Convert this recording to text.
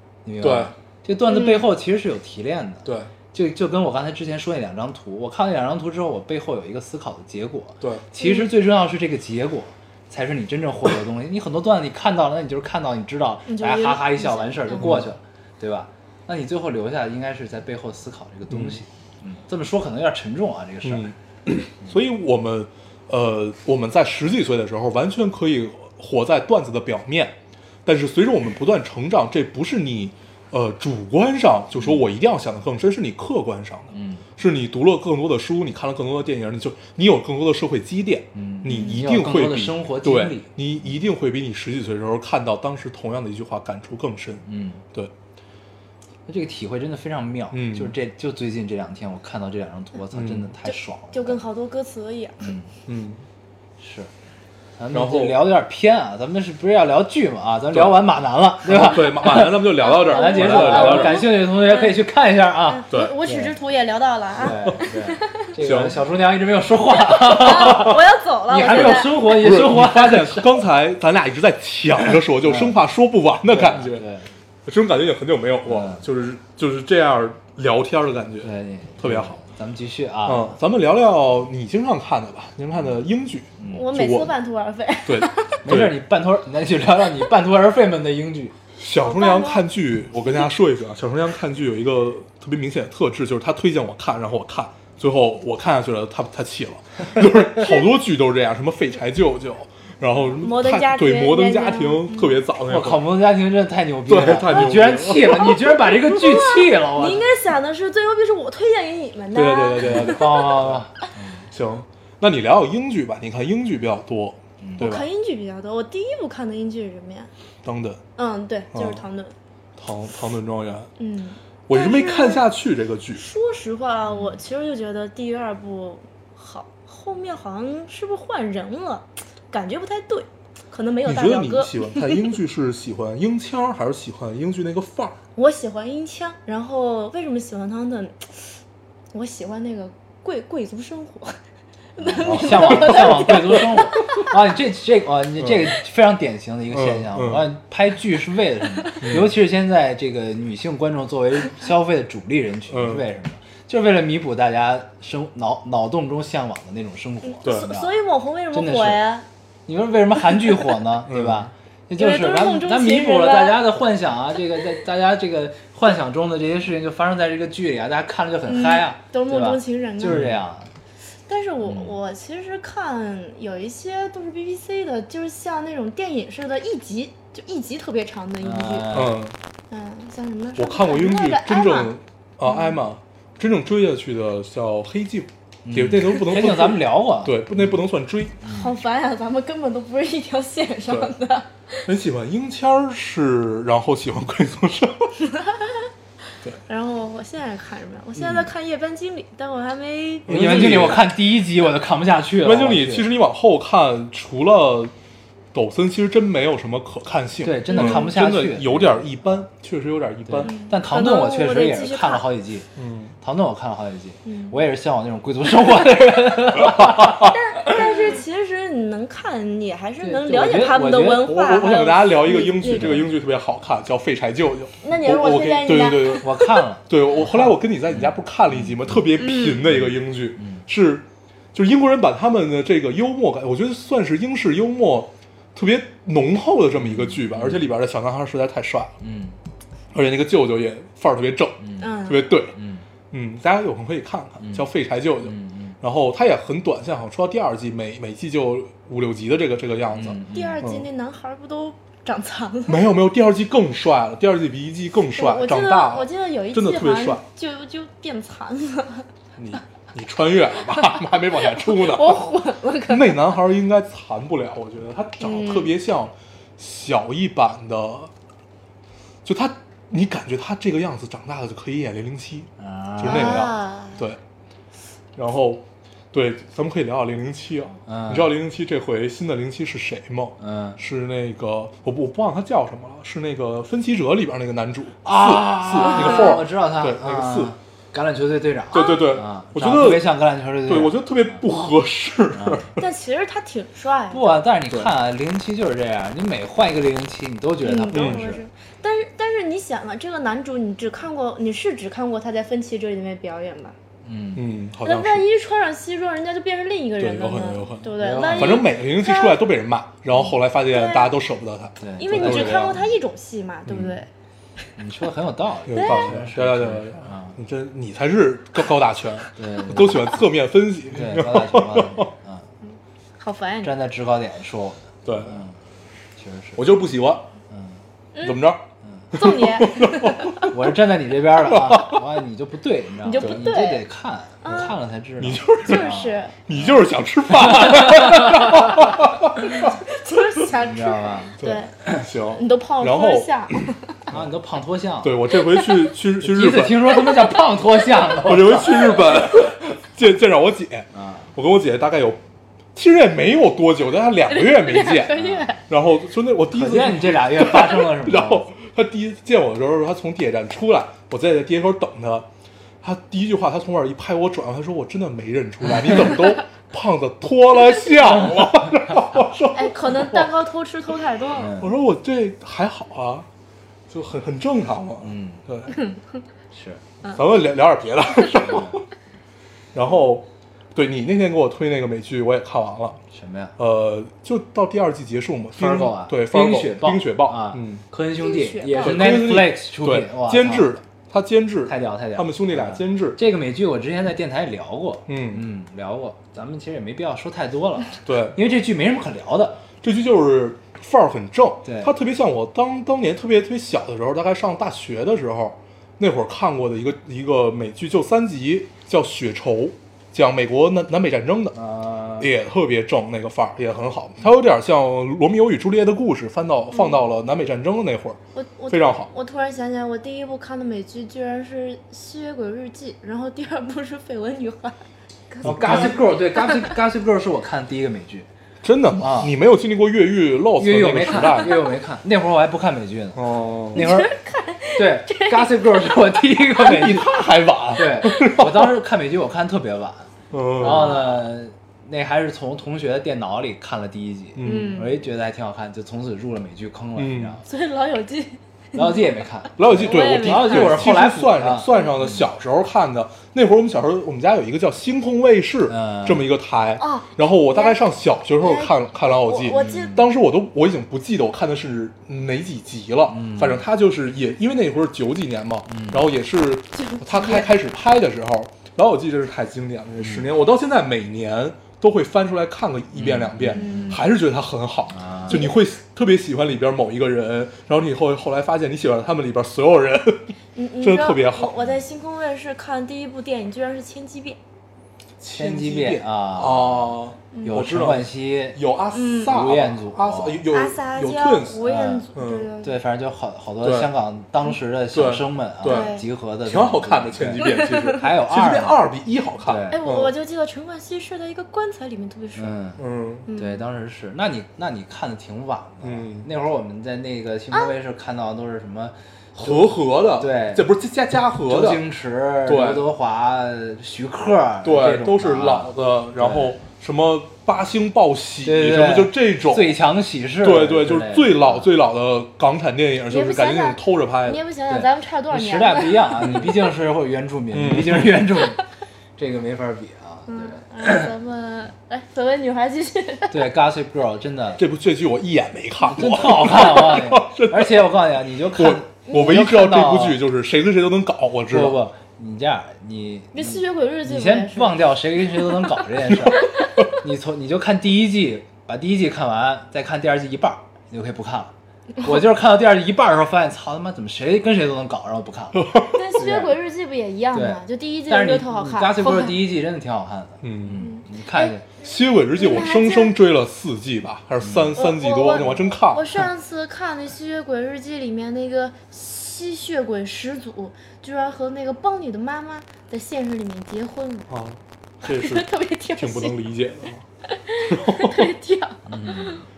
你明白吗？这段子嗯背后其实是有提炼的，对就就跟我刚才之前说那两张图，我看了两张图之后，我背后有一个思考的结果，对其实最重要是这个结果。才是你真正获得的东西。你很多段子你看到了，那你就是看到，你知道你，就嗯大家晕哈哈一笑完事儿就过去了，对吧？那你最后留下的应该是在背后思考这个东西。嗯，这么说可能有点沉重啊，这个事儿。嗯，所以我们呃我们在十几岁的时候完全可以活在段子的表面，但是随着我们不断成长，这不是你呃主观上就说我一定要想得更深，是你客观上的，嗯，是你读了更多的书，你看了更多的电影，你就你有更多的社会积淀，嗯你一你定有更多会的比生活经历对，你一定会比你十几岁的时候看到当时同样的一句话感触更深，嗯，对，那这个体会真的非常妙。嗯就是这就最近这两天我看到这两张图，我操，嗯真的太爽了。就跟好多歌词一样，嗯嗯，是，咱然们后这聊的有点偏啊，咱们是不是要聊剧嘛啊？咱们对聊完马南了，对对吧？对，马马南咱们就聊到这儿，马南结马束南了聊到啊，这儿，感兴趣的同学可以去看一下啊。对我我取之图也聊到了啊， 对 对，这个行小厨娘一直没有说话，啊我要走了，你我还没有现在生活，你不是生你活 嗯发现刚才咱俩一直在抢着说，就生怕说不完的感觉。对，这种感觉也很久没有过了，嗯就是就是这样聊天的感觉。对，你特别好。咱们继续啊，嗯，咱们聊聊你经常看的吧，经常看的英剧。我每就次我都半途而废。对，嗯没事儿，对你半途而咱去聊聊你半途而废们的英剧。小重阳看剧，我跟大家说一声啊，小重阳看剧有一个特别明显的特质，就是他推荐我看，然后我看，最后我看下去了，他 他气了，就是好多剧都是这样，什么废柴舅舅，然后什么 摩登太家庭对摩登家家庭庭特别早那会我儿靠，，摩登家庭真的太牛逼了！对太牛逼了你居然气了，你居然把这个剧气了，我你应。该想的是，最牛逼是我推荐给哦你们的。对对对对对对，棒棒棒！行，那你聊聊英剧吧，你看英剧比较多，对嗯我吧看？英剧比较多，我第一部看的英剧是什么呀？当的嗯，对，就是哦《唐顿》。唐唐顿庄园，嗯，我一直没看下去这个剧，说实话，我其实就觉得第二部好，后面好像是不是换人了，感觉不太对，可能没有你大觉得表你哥。 喜欢看英剧是喜欢英腔儿还是喜欢英剧那个范儿？我喜欢音腔，然后为什么喜欢唐顿？我喜欢那个贵贵族生活，哦向往向往贵族生活啊！你这这个啊，你这个非常典型的一个现象。嗯嗯嗯我感觉拍剧是为了什么？尤其是现在这个女性观众作为消费的主力人群，嗯是为什么？就是为了弥补大家生脑脑洞中向往的那种生活。对你知道吗嗯所以网红为什么真的是火呀？你说为什么韩剧火呢？嗯对吧？那就是因为都是梦咱中咱情弥人补了吧大家的幻想啊，这个在大家这个幻想中的这些事情就发生在这个剧里啊，大家看了就很嗨啊，都是对梦吧嗯中情人啊就是这样。但是嗯我、我其实看有一些都是 BBC 的，就是像那种电影似的，一集就一集特别长的英剧，嗯，嗯，嗯，像什么？哎我看过英剧真艾玛正啊嗯艾玛真正追下去的叫《黑镜》，也那都不能嗯黑算镜咱们聊过，对，不那不能算追。好烦呀、咱们根本都不是一条线上 的。很喜欢英签儿是，然后喜欢贵族生活。然后我现在看什么呀？我现在在看《夜班经理》，但我还没。嗯《叶问经理》我看第一集我就看不下去 了。万经理，我去其实你往后看，除了抖森，其实真没有什么可看性，对真的看不下嗯真去的有嗯点一般，确实有点一般。但唐顿我确实也是看了好几季，嗯，唐顿我看了好几季嗯，我也是向往那种贵族生活的人。 但是其实你能看，你还是对能对了我觉解得他们的我觉得文我化。我我想还有跟大家聊一个英那剧，个这个英剧特别好看，叫《废柴舅舅》。嗯那你让我我推荐给你对的对对对，我看了，对我后来我跟你在你家不是看了一集吗？特别贫的一个英剧，嗯是就是英国人把他们的这个幽默感，我觉得算是英式幽默特别浓厚的这么一个剧吧。而且里边的小男孩实在太帅了，嗯而且那个舅舅也范儿特别正，特别嗯，对。嗯嗯，大家有空可以看看，叫《废柴舅舅》。嗯嗯然后它也很短，现在好像出到第二季，每每季就五六集的这个这个样子。嗯，第二季那男孩不都长残了？没有没有，第二季更帅了，第二季比一季更帅我，记长得大了。我记得有一真的季特别好帅像就就变残了，你你穿越了吧？ 还没往下出呢。我混了可 能。那男孩儿应该残不了，我觉得他长得特别像小一版的，就他，你感觉他这个样子长大了就可以演零零七，啊就是那个样子，啊对。然后，对，咱们可以聊聊零零七啊。嗯你知道零零七这回新的零七是谁吗？嗯是那个我不我不忘他叫什么了，是那个《分歧者》里边那个男主啊，四四那个啊 four，我知道他，对那个啊四，橄榄球队队长，对对对啊，，我觉长特别得像橄嗯榄球队队对长，我觉得特别不合适，但其实他挺帅的。不啊，但是你看啊，零零七就是这样，你每换一个零零七，你都觉得他嗯，不都合合适适。。但是但是你想啊，这个男主你只看过，你是只看过他在《分歧者》里面表演吧？嗯， 嗯，好那像是。万一穿上西装，人家就变成另一个人对了有可能有可呢能，对不对有可？能万一反正每个零零七出来都被人骂，然后后来发现对啊大家都舍不得他。对，因为都你是只这看样过他一种戏嘛，对不对？嗯你说的很有道理有，道理，对对对对啊，你真你才是高高大全，对对都喜欢侧面分析。对，高大上嗯啊，好烦呀站在制高点说我们，对，嗯，确实是，我就是不喜欢，嗯怎么着？你！揍你！ 我是站在你这边的啊，我你就不对，你知道吗？你就不对你就对得看，你看了才知道，你就是就是你就是想吃饭，就是瞎你吃知道，吧？对你嗯 行。都胖然了后脱 下，啊，你都胖脱相了，对我这回去去去第日一次本，听说他们叫胖脱 相了，我这回去日本 见见着我姐，啊，我跟我姐大概有，其实也没有多久，大概两个月没两个见。啊月然后就那我第一可次见你这俩月发生了什么？ 然后他第一次见我的时候，他从地铁站出来，我在地铁口等他。他第一句话，他从我这儿一拍我转过来，他说：“我真的没认 出来，你怎么都胖子脱了相了 哎，可能蛋糕偷吃偷太多了。嗯？”我说：“我这还好啊。”就很很正常嘛。嗯，对，是，咱们聊聊点别 的。然后，对你那天给我推那个美剧，我也看完了。什么呀？呃，就到第二季结束嘛。 f a 冰 r g 啊，对，冰 Fargo，雪暴，冰雪暴啊，嗯，科恩兄弟冰雪暴对也是科恩 Netflix 出对品，哇，监操制的，他监制，太屌太屌！他们兄弟俩监制这个美剧，我之前在电台也聊过，嗯，嗯，聊过，咱们其实也没必要说太多了，对，因为这剧没什么可聊的。这剧就是范儿很正，对它特别像我当当年特别特别小的时候，大概上大学的时候，那会儿看过的一个一个美剧，就三集，叫《血仇》，讲美国南南北战争的，呃，也特别正，那个范儿也很好，它有点像《罗密欧与朱丽叶》的故事，翻嗯到放到了南北战争的那会儿，我我非常好我突然想起来，我第一部看的美剧居然是《吸血鬼日记》，然后第二部是《绯闻女孩》。哦，Gossip Girl，对，Gossip Gossip Girl 是我看的第一个美剧，真的啊吗？你没有经历过越狱 Lost 因的为我那个没时看，因代为我没看，那会儿我还不看美剧呢，哦，那会儿对，Gossip Girl 是我第一个美比 剧，他 还晚，对我当时看美剧我看特别晚，然嗯后呢，那还是从同学的电脑里看了第一集，嗯，我也觉得还挺好看，就从此入了美剧坑了，你知道吗？ 所以《老友记》老友记也没看，老友记，对我也我第没看老友记我是后来其实算补的上算上的，小时候看的。那会儿我们小时候，我们家有一个叫星空卫视嗯这么一个台哦，然后我大概上小学时候看看老友记我我记得，当时我都我已经不记得我看的是哪几集了，嗯反正他就是也因为那会儿九几年嘛，然后也是他开开始拍的时候，老友记真是太经典了，嗯这十年我到现在每年。都会翻出来看个一遍两遍，还是觉得他很好。嗯啊就你会特别喜欢里边某一个人，然后你后后来发现你喜欢他们里边所有人，你你真知的道特别好我我在星空卫视看的第一部电影居然是《千机变千机机变变啊，哦，有我知陈道冠希，有阿萨吧吴彦祖哦阿萨有有》，阿萨阿有娇、吴 Twins，彦祖，嗯对对对，对，反正就好好多对香港当时的小生们啊对对，集合的挺好看的《对千机变》，其实还有千机变二二比一好看。哎，对我我就记得陈冠希睡在一个棺材里面，特别爽。嗯。嗯，嗯对，当时是，那你那你看的挺晚的，嗯那会儿我们在那个新闻卫视看到的都是什么和和的，对这不是家家和周的，星驰、对刘德华、徐克，这对，种都是的啊老的，然后什么八星报喜，对对什么对就这种，最强喜事，对对，就是最老最。最老的港产电影，就是感觉那种偷着拍你也的。不想想对咱们差多少时年代了不？一样啊，你毕竟是会原住民，嗯你毕竟是原住民，这个没法比啊。嗯，哎咱们来，绯闻女孩继续。 对对，Gossip Girl 真的这部这剧我一眼没看真过特，好看，我 告诉你，而且我告诉你啊，你就看我我唯一知道这部剧就就是谁跟谁都能搞，我知不啊不道。不，你这样，你那吸血鬼日记你不也是吗，先忘掉谁跟谁都能搞这件事儿， 你从你就看第一季，把第一季看完，再看第二季一半儿，你就可以不看了。我就是看到第二季一半儿的时候，发现操他妈怎么谁跟谁都能搞，然后不看了。但《吸血鬼日记》不也一样吗？就对第一季但是就你特好看， Gossip 后 Girl 看哎第一季真的挺好看的，嗯，嗯，你看去， 《吸血鬼日记》我生生追了四季吧，还是三三季多，我那我还真看我。上次看那《吸血鬼日记》里面那个吸血鬼始祖，居然和那个邦尼的妈妈在现实里面结婚了， 啊，这是特别挑挺不能衅，理解的。特别挑。